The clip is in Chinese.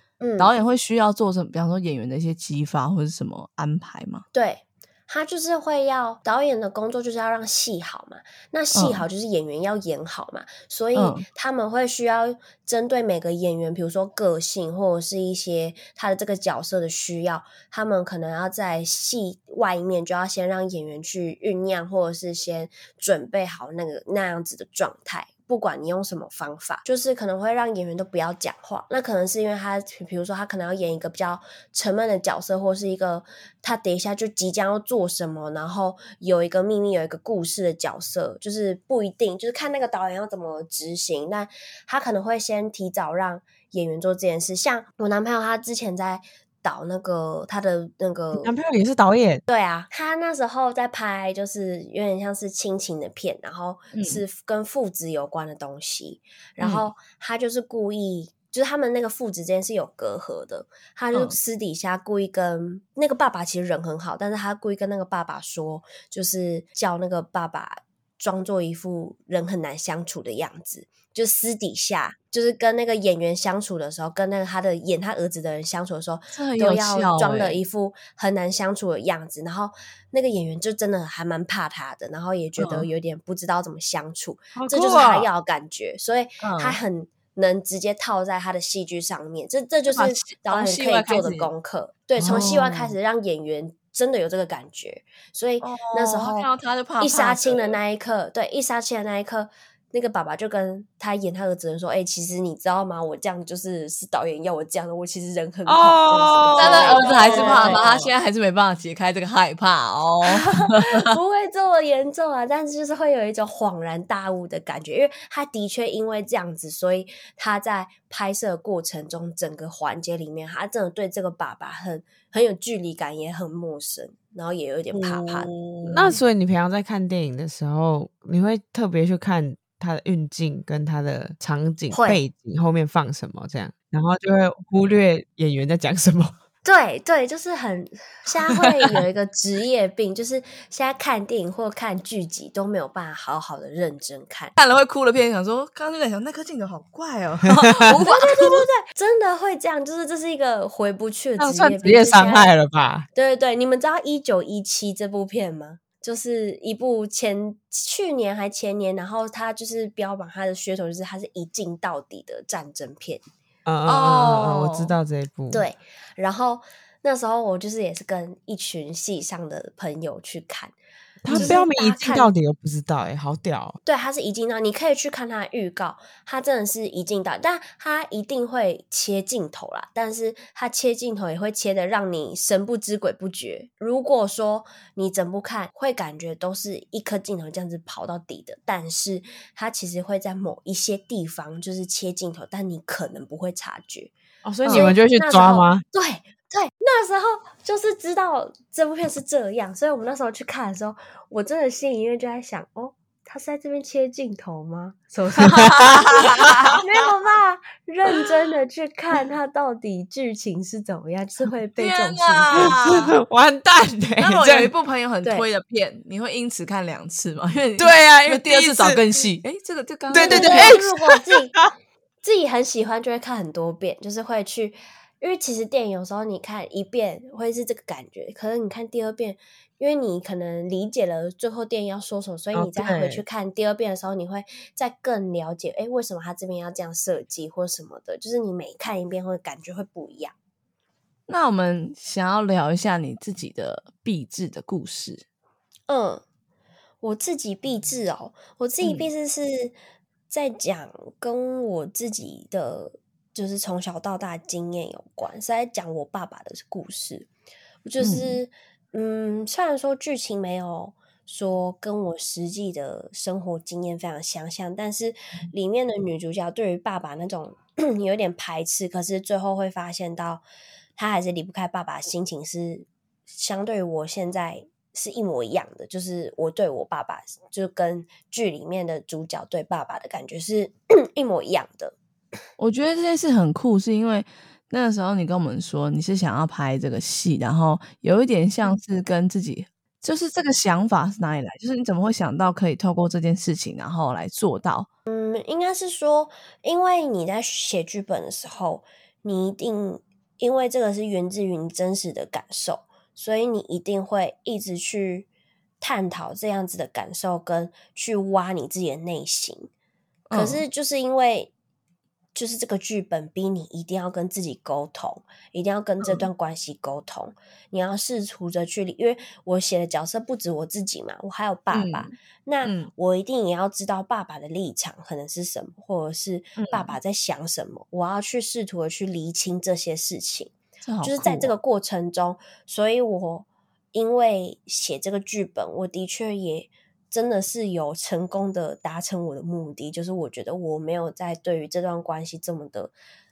嗯导演会需要做成，比方说演员的一些激发或者是什么安排嘛。对，他就是会要导演的工作就是要让戏好嘛，那戏嗯好就是演员要演好嘛，所以嗯他们会需要针对每个演员，比如说个性或者是一些他的这个角色的需要，他们可能要在戏外面就要先让演员去酝酿，或者是先准备好那个那样子的状态。不管你用什么方法，就是可能会让演员都不要讲话。那可能是因为他，比比如说他可能要演一个比较沉闷的角色，或是一个他等一下就即将要做什么，然后有一个秘密、有一个故事的角色，就是不一定，就是看那个导演要怎么执行。但他可能会先提早让演员做这件事。像我男朋友，他之前在导那个他的那个男朋友也是导演，呃对啊，他那时候在拍，就是有点像是亲情的片，然后嗯是跟父子有关的东西。然嗯后他就是故意，就是他们那个父子之间是有隔阂的，他就嗯私底下故意跟那个爸爸，其实人很好，但是他故意跟那个爸爸说，就是叫那个爸爸装作一副人很难相处的样子，就私底下就是跟那个演员相处的时候，跟那个他的演他儿子的人相处的时候，这很都有要效装欸的一副很难相处的样子，然后那个演员就真的还蛮怕他的，然后也觉得嗯有点不知道怎么相处，好这就是酷哦他要的感觉，所以嗯他很能直接套在他的戏剧上面，这这就是把戏导从演戏可外以开做的始哦功课，对，从戏外开始让演员真的有这个感觉，所以那时哦他候看到他就怕怕一杀的青的那一刻，对，一杀青的那一刻。那个爸爸就跟他演他儿子的说：“哎、其实你知道吗？我这样就是是导演要我这样的，我其实人很好。哦但真他的儿子还是怕对他，他现在还是没办法解开这个害怕哦。不会这么严重啊，但是就是会有一种恍然大悟的感觉，因为他的确因为这样子，所以他在拍摄的过程中整个环节里面，他真的对这个爸爸很很有距离感，也很陌生，然后 也有一点怕哦怕的。那所以你平常在看电影的时候，你会特别去看它的运镜跟它的场景会背景后面放什么这样，然后就会忽略演员在讲什么。 对对，就是很现在会有一个职业病，就是现在看电影或看剧集都没有办法好好的认真看。看了会哭的片，想说刚刚就在想那颗镜头好怪 哦，无法真的会这样，就是这是一个回不去的 那职算业职业伤害了。了吧？对对对，你们知道《一九一七》这部片吗？就是一部前去年还前年，然后它就是标榜它的噱头就是它是一镜到底的战争片。嗯嗯嗯嗯，我知哦道这一部。，哦对，然后那时候我就是也是跟一群系上的朋友去看，它只是标明一大家镜看到底又不知道哎、好屌哦、对，它是一镜到，你可以去看它的预告，它真的是一镜到，但它一定会切镜头啦。但是它切镜头也会切的让你神不知鬼不觉。如果说你整部看，会感觉都是一颗镜头这样子跑到底的，但是它其实会在某一些地方就是切镜头，但你可能不会察觉。哦，所以嗯你们就会去那时抓候吗？对对，那时候就是知道这部片是这样，所以我们那时候去看的时候，我真的心里面就在想，哦，他是在这边切镜头吗？ 什么什么没有吧？认真的去看他到底剧情是怎么样，就是会被这种天情况。哪！ 完蛋哎、那如果这有样一部朋友很对推的片，你会因此看两次吗？因为你对啊，因因为为第二次找找更 细。哎，这个这刚对对对哎对，如果自己自己很喜欢，就会看很多遍，就是会去。因为其实电影有时候你看一遍会是这个感觉，可是你看第二遍，因为你可能理解了最后电影要说什么，所以哦你再回对去看第二遍的时候，你会再更了解，哎，为什么他这边要这样设计或什么的，就是你每看一遍会感觉会不一样。那我们想要聊一下你自己的壁纸的故事。嗯，我自己壁纸哦，我自己嗯壁纸是在讲跟我自己的就是从小到大经验有关，是在讲我爸爸的故事。我就是嗯虽然说剧情没有说跟我实际的生活经验非常相像，但是里面的女主角对于爸爸那种 有点排斥，可是最后会发现到她还是离不开爸爸，心情是相对于我现在是一模一样的，就是我对我爸爸，就跟剧里面的主角对爸爸的感觉是 一模一样的。我觉得这件事很酷，是因为那个时候你跟我们说你是想要拍这个戏，然后有一点像是跟自己，就是这个想法是哪里来？就是你怎么会想到可以透过这件事情，然后来做到？嗯，应该是说，因为你在写剧本的时候，你一定因为这个是源自于你真实的感受，所以你一定会一直去探讨这样子的感受，跟去挖你自己的内心。可嗯是就是因为就是这个剧本逼你一定要跟自己沟通，一定要跟嗯这段关系沟通，你要试图着去理，因为我写的角色不止我自己嘛，我还有爸爸，嗯嗯那我一定也要知道爸爸的立场可能是什么，或者是爸嗯爸在想什么，我要去试图的去厘清这些事情。这好酷哦、就是在这个过程中，所以我因为写这个剧本，我的确也真的是有成功的达成我的目的，就是我觉得我没有在对于这段关系这么的，